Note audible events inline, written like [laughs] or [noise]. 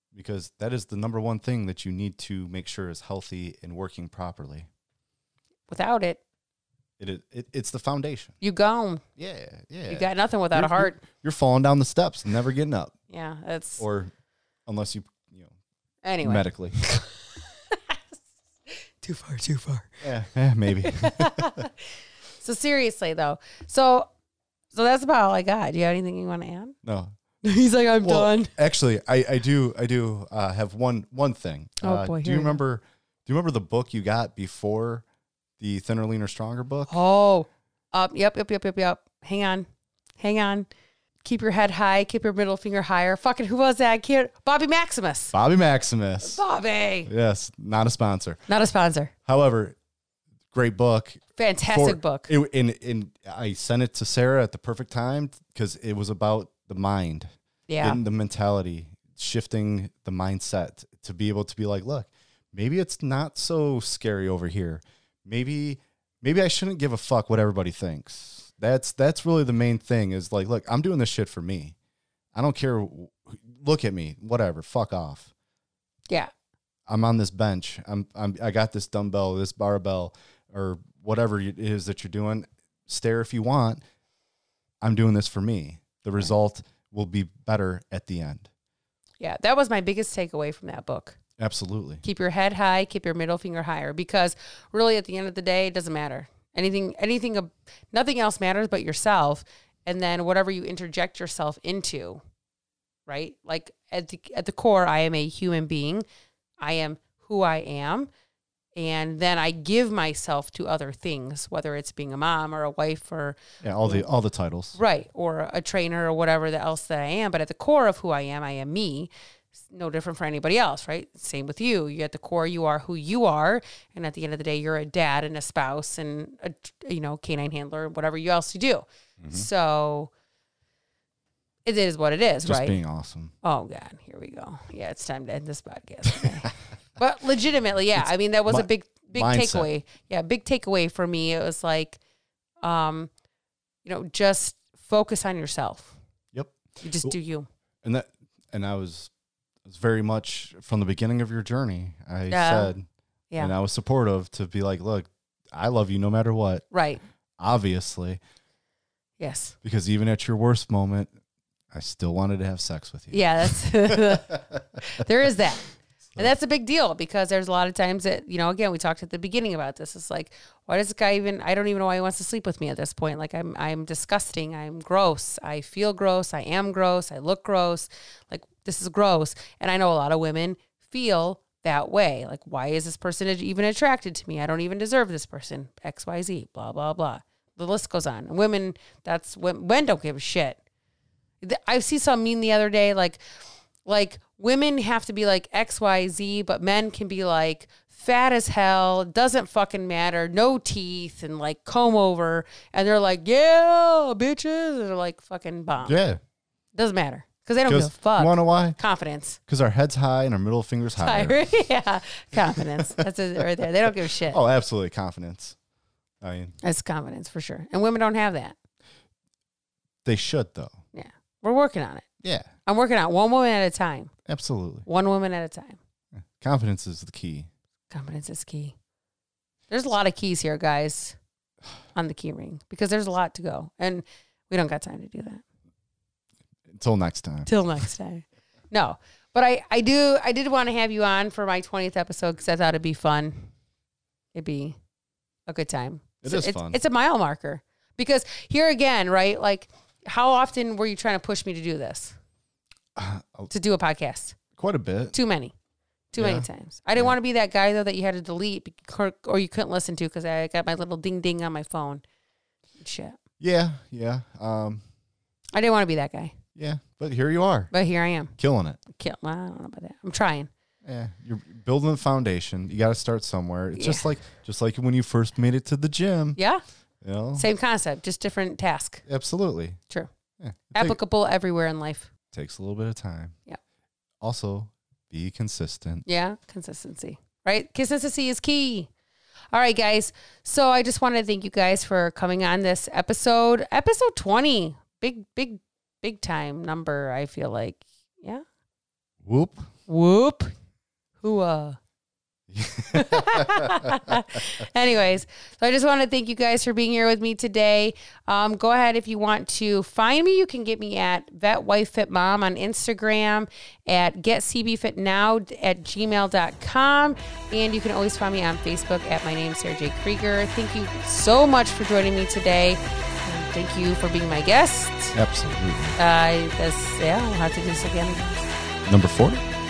because that is the number one thing that you need to make sure is healthy and working properly. Without it, It is, it, it's the foundation. you gone. Yeah, yeah. You got nothing without a You're- you're- heart. You're falling down the steps, and never [laughs] getting up. Yeah, that's or unless you you know anyway. [laughs] medically Too far, too far. yeah, maybe [laughs] So seriously though, so so that's about all I got. Do you have anything you want to add? no [laughs] He's like, I'm Well, done. Actually, I, I do I do uh, have one one thing. Oh, Uh, boy, do here we go. you remember do you remember the book you got before the Thinner, Leaner, Stronger book? Oh, up. Yep, yep, yep, yep, yep. Hang on. Hang on. Keep your head high. Keep your middle finger higher. Fucking who was that? I can't. Bobby Maximus. Bobby Maximus. Bobby. Yes, not a sponsor. Not a sponsor. However, great book. Fantastic for- book. It, and, and I sent it to Sarah at the perfect time because it was about the mind, yeah. getting the mentality, shifting the mindset to be able to be like, look, maybe it's not so scary over here. Maybe maybe I shouldn't give a fuck what everybody thinks. That's that's really the main thing is like, look, I'm doing this shit for me. I don't care. wh- Look at me, whatever. Fuck off. yeah. I'm on this bench. I'm, I'm I got this dumbbell, this barbell, or whatever it is that you're doing. Stare if you want. I'm doing this for me. The result will be better at the end. Yeah. That was my biggest takeaway from that book. Absolutely. Keep your head high. Keep your middle finger higher because really at the end of the day, it doesn't matter. Anything, anything, ab- nothing else matters but yourself. And then whatever you interject yourself into, right? Like at the, at the core, I am a human being. I am who I am. And then I give myself to other things, whether it's being a mom or a wife or Yeah, all the all the titles. right or a trainer or whatever the else that I am. But at the core of who I am, I am me. It's no different for anybody else, right? Same with you. You at the core, you are who you are, and at the end of the day, you're a dad and a spouse and a you know canine handler, whatever you else you do. Mm-hmm. So it is what it is, Just right? being awesome. oh God, here we go. Yeah, it's time to end this podcast. [laughs] okay. but legitimately, yeah, I mean that was mi- a big big mindset. takeaway. Yeah, big takeaway for me. It was like, um, you know, just focus on yourself. Yep. You just do you. And that and I was, I was very much from the beginning of your journey. I Yeah. said, Yeah. and I was supportive to be like, look, I love you no matter what. Right. Obviously, Yes. because even at your worst moment, I still wanted to have sex with you. Yeah. That's [laughs] there is that. And that's a big deal because there's a lot of times that, you know, again, we talked at the beginning about this. It's like, why does this guy even I don't even know why he wants to sleep with me at this point. Like I'm I'm disgusting. I'm gross. I feel gross. I am gross. I look gross. Like this is gross. And I know a lot of women feel that way. Like, why is this person even attracted to me? I don't even deserve this person. XYZ, blah, blah, blah. The list goes on. Women, that's when men don't give a shit. Th- I see some meme the other day, like like women have to be like X, Y, Z, but men can be like fat as hell, doesn't fucking matter, no teeth, and like comb over, and they're like, yeah, bitches, and they're like fucking bomb. Yeah. Doesn't matter because they don't give a Because you fuck. want to why? [laughs] confidence, Because our head's high and our middle finger's higher. [laughs] yeah, confidence. That's it right there. They don't give a shit. Oh, absolutely. Confidence. I mean, That's confidence for sure, and women don't have that. they should, though. Yeah, we're working on it. Yeah, I'm working on it one woman at a time, absolutely. one woman at a time. Confidence is the key. Confidence is key. There's a lot of keys here, guys, on the key ring because there's a lot to go. And we don't got time to do that Until next time. till next time. [laughs] No, but I, I do, I did want to have you on for my 20th episode because I thought it'd be fun. It'd be a good time. It So is it's, fun. It's a mile marker because here again, right? Like, how often were you trying to push me to do this, Uh, to do a podcast? Quite a bit. Too many. Too Yeah. many times. I didn't Yeah. want to be that guy though that you had to delete bec- or- or you couldn't listen to because I got my little ding ding on my phone. Shit. Yeah, yeah, um, I didn't want to be that guy, yeah. But here you are, but here I am. killing it. Kill. well, I don't know about that. I'm trying. Yeah, you're building a foundation. You got to start somewhere. It's just like, just like when you first made it to the gym. Yeah. You know, Same concept, just different task. absolutely. True. Yeah. It take- Applicable everywhere in life. takes a little bit of time. Yeah. Also, be consistent. Yeah, consistency, right? Consistency is key. All right, guys. So I just want to thank you guys for coming on this episode, episode 20. Big, big, big time number, I feel like. Yeah. Whoop. Whoop. Hooah. Anyways, so I just want to thank you guys for being here with me today. Um, go ahead if you want to find me. You can get me at Vet Wife Fit Mom on Instagram, at GetCBFitNow at gmail.com. And you can always find me on Facebook at my name, Sarah J. Krieger. Thank you so much for joining me today. And Thank you for being my guest. Absolutely. Uh, this, yeah, we'll have to do this again. Number four.